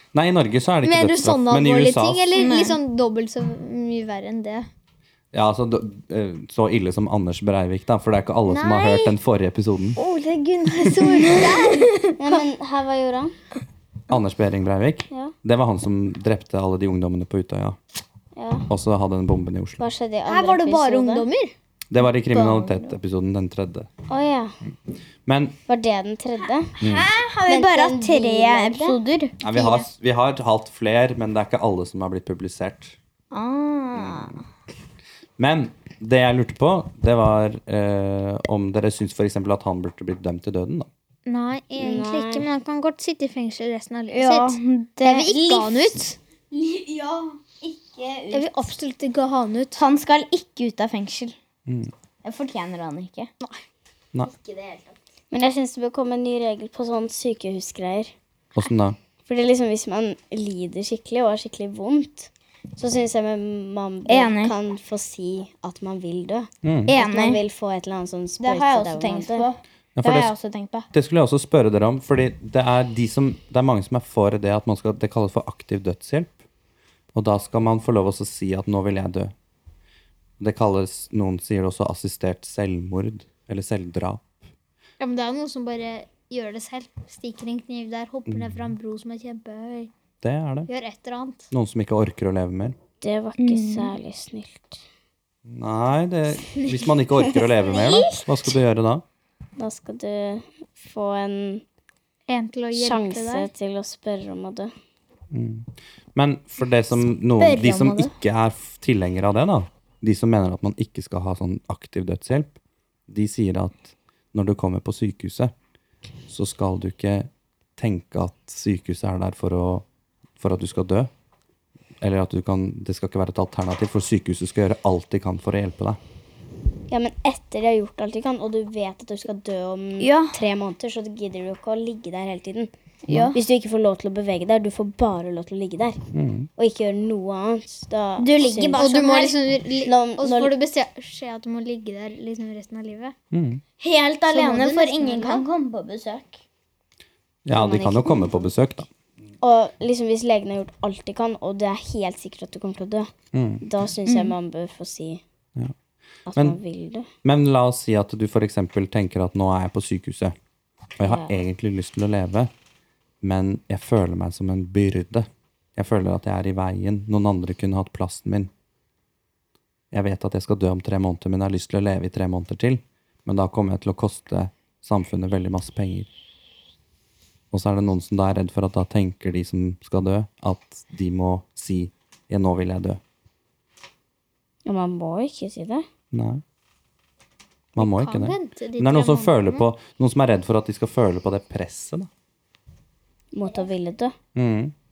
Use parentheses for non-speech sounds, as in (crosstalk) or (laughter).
Nei, i Norge så er det ikke Mener du dødsstraff. sånne Men i alvorlige USA ting, eller liksom dobbelt så mye verre enn det? ja, altså, d- eh, Så ille som Anders Breivik, da. For det er ikke alle som har hørt den forrige episoden. Ole Gunnar (laughs) Solskjær! Nei, men her var jorda. Anders Behring Breivik. Ja. Det var han som drepte alle de ungdommene på Utøya. Ja. Og så hadde den bomben i Oslo. Hva skjedde i andre Her var det bare episode? ungdommer. Det var i kriminalitetepisoden, den tredje. Å ja. Men Var det den tredje? Har vi bare hatt tre episoder? ja, vi, har, vi har hatt fler, men det er ikke alle som har blitt publisert. Men det jeg lurte på, det var eh, om dere syns f.eks. at han burde blitt dømt til døden, da. Nei, egentlig ikke, men han kan godt sitte i fengsel resten av livet Ja, sitt. det Jeg vil ikke ha han ut. Ja, ikke Jeg vil absolutt ikke ha han ut. Han skal ikke ut av fengsel. Mm. Det fortjener han ikke. Nei. Men jeg syns det bør komme en ny regel på sånn sykehusgreier. Åssen da? Fordi liksom hvis man lider skikkelig og har skikkelig vondt, så syns jeg men man bør- Enig. kan få si at man vil dø. At man Enig. vil få et eller annet sånn Det har jeg sprøyte der også hvor man tenkt dør. på. Mm. Ja, Det for har det, jeg også tenkt på. det skulle jeg også spørre dere om, fordi det er, de som, det er mange som er for det at man skal Det kalles for aktiv dødshjelp. Og da skal man få lov å si at 'nå vil jeg dø'. Det kalles, Noen sier også assistert selvmord eller selvdrap. Ja, men det er jo noen som bare gjør det selv. Stikker en kniv der, hopper ned fra en bro som er kjempehøy. Det er det. Gjør et eller annet. Noen som ikke orker å leve mer. Det var ikke særlig snilt. Nei, det, hvis man ikke orker å leve mer, da, hva skal du gjøre da? Da skal du få en En til å hjelpe sjanse deg. til å spørre om å dø. Men for det som noen, Spørre de om som det. ikke er f- tilhengere av det, da, de som mener at man ikke skal ha sånn aktiv dødshjelp, de sier at når du kommer på sykehuset, så skal du ikke tenke at sykehuset er der for, å, for at du skal dø. Eller at du kan, det skal ikke være et alternativ, for sykehuset skal gjøre alt de kan for å hjelpe deg. Ja, men etter de har gjort alt de kan, og du vet at du skal dø om Ja. tre måneder, så gidder du ikke å ligge der hele tiden. Hvis du ikke får lov til å bevege deg, du får bare lov til å ligge der. Og ikke gjøre noe annet. Da Du ligger syns- bare Og, du sånn må her. liksom, li, Nå- og så nå- får du beskjed at du må ligge der liksom resten av livet. Helt må alene, du for nesten ingen dø. kan komme på besøk. Ja, de kan jo komme på besøk, da. Og liksom hvis legen har gjort alt de kan, og det er helt sikkert at du kommer til å dø, Mm. da syns jeg man bør få si Ja. at Men- man vil det. Men la oss si at du f.eks. tenker at nå er jeg på sykehuset, og jeg har Ja. egentlig lyst til å leve, men jeg føler meg som en byrde. Jeg føler at jeg er i veien. Noen andre kunne hatt plassen min. Jeg vet at jeg skal dø om tre måneder, men jeg har lyst til å leve i tre måneder til. Men da kommer jeg til å koste samfunnet veldig masse penger. Og så er det noen som da er redd for at da tenker de som skal dø, at de må si ja, 'nå vil jeg dø'. Og man må ikke si det. Nei. Man må ikke Kan det. vente de Men det er noen tre som, føler på, noen som er redd for at de skal føle på det presset, da. Mot å ville dø. Mm.